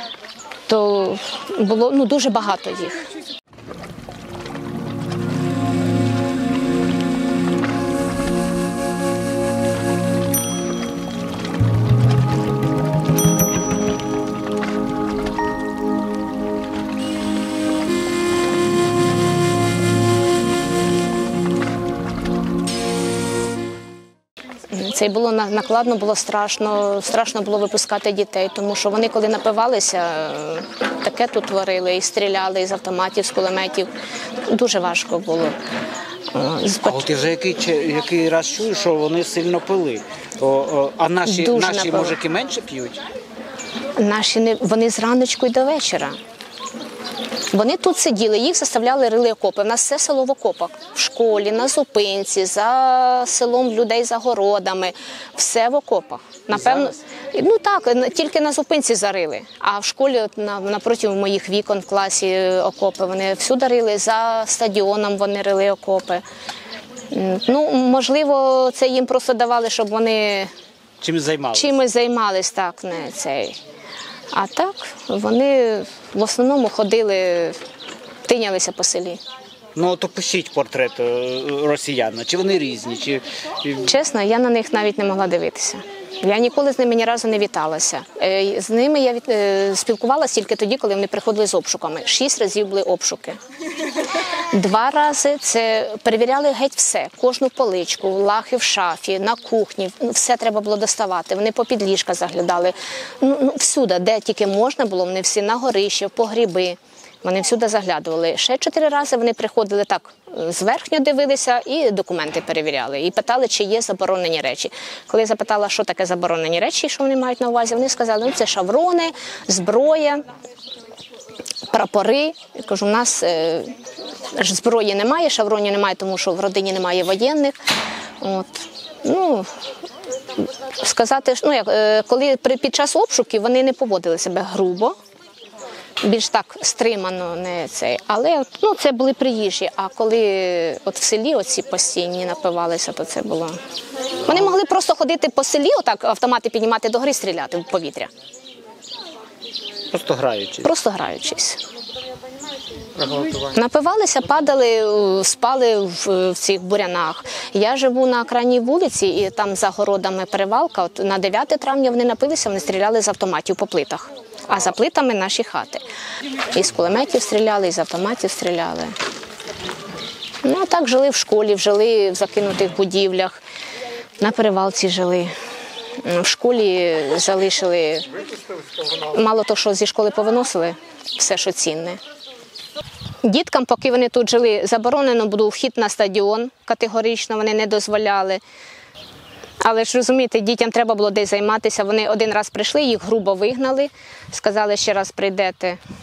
То було ну, дуже багато їх. Це й було накладно, було страшно. Страшно було випускати дітей, тому що вони, коли напивалися, таке тут творили і стріляли із автоматів, з кулеметів. Дуже важко було. Е, А от ти вже який, який раз чую, що вони сильно пили. А наші, Дуже наші напили. мужики менше п'ють? Наші не вони з раночку й до вечора. Вони тут сиділи, їх заставляли рили окопи. У нас все село в окопах. В школі, на зупинці, за селом людей за городами. Все в окопах. Напевно, ну так, тільки на зупинці зарили. А в школі от напроти моїх вікон в класі е, окопи. Вони всюди рили, за стадіоном вони рили окопи. Ну, можливо, це їм просто давали, щоб вони Чим займалися? чимось займались так, не цей. А так вони в основному ходили, тинялися по селі. Ну то пишіть портрет е, росіян. Чи вони різні? Чи Чесно, я на них навіть не могла дивитися. Я ніколи з ними ні разу не віталася. Е, З ними я е, спілкувалася тільки тоді, коли вони приходили з обшуками. Шість разів були обшуки. Два рази це перевіряли геть все, кожну поличку, лахи в шафі, на кухні. Все треба було доставати. Вони по підліжка заглядали. Ну, ну всюди, де тільки можна було, вони всі на горище, в погріби. Вони всюди заглядували. Ще чотири рази вони приходили так е, зверхньо дивилися і документи перевіряли. І питали, чи є заборонені речі. Коли я запитала, що таке заборонені речі, що вони мають на увазі, вони сказали, ну це шаврони, зброя, прапори. Я кажу, у нас е, зброї немає, шавронів немає, тому що в родині немає воєнних. От. Ну, сказати, ну, як, е, коли при, під час обшуків вони не поводили себе грубо, більш так стримано, не цей. Але ну, це були приїжджі. А коли от в селі оці постійні напивалися, то це було. Вони могли просто ходити по селі, отак автомати піднімати до гри, стріляти в повітря, просто граючи? просто граючись. Напивалися, падали, спали в, в цих бурянах. Я живу на крайній вулиці, і там за городами перевалка. От на 9 травня вони напилися, вони стріляли з автоматів по плитах. А за плитами наші хати. І з кулеметів стріляли, і з автоматів стріляли. Ну, а так жили в школі, жили в закинутих будівлях, на перевалці жили. В школі залишили мало того, що зі школи повиносили все, що цінне. Діткам, поки вони тут жили, заборонено був вхід на стадіон, категорично вони не дозволяли. Але ж розумієте, дітям треба було десь займатися. Вони один раз прийшли, їх грубо вигнали, сказали, ще раз прийдете.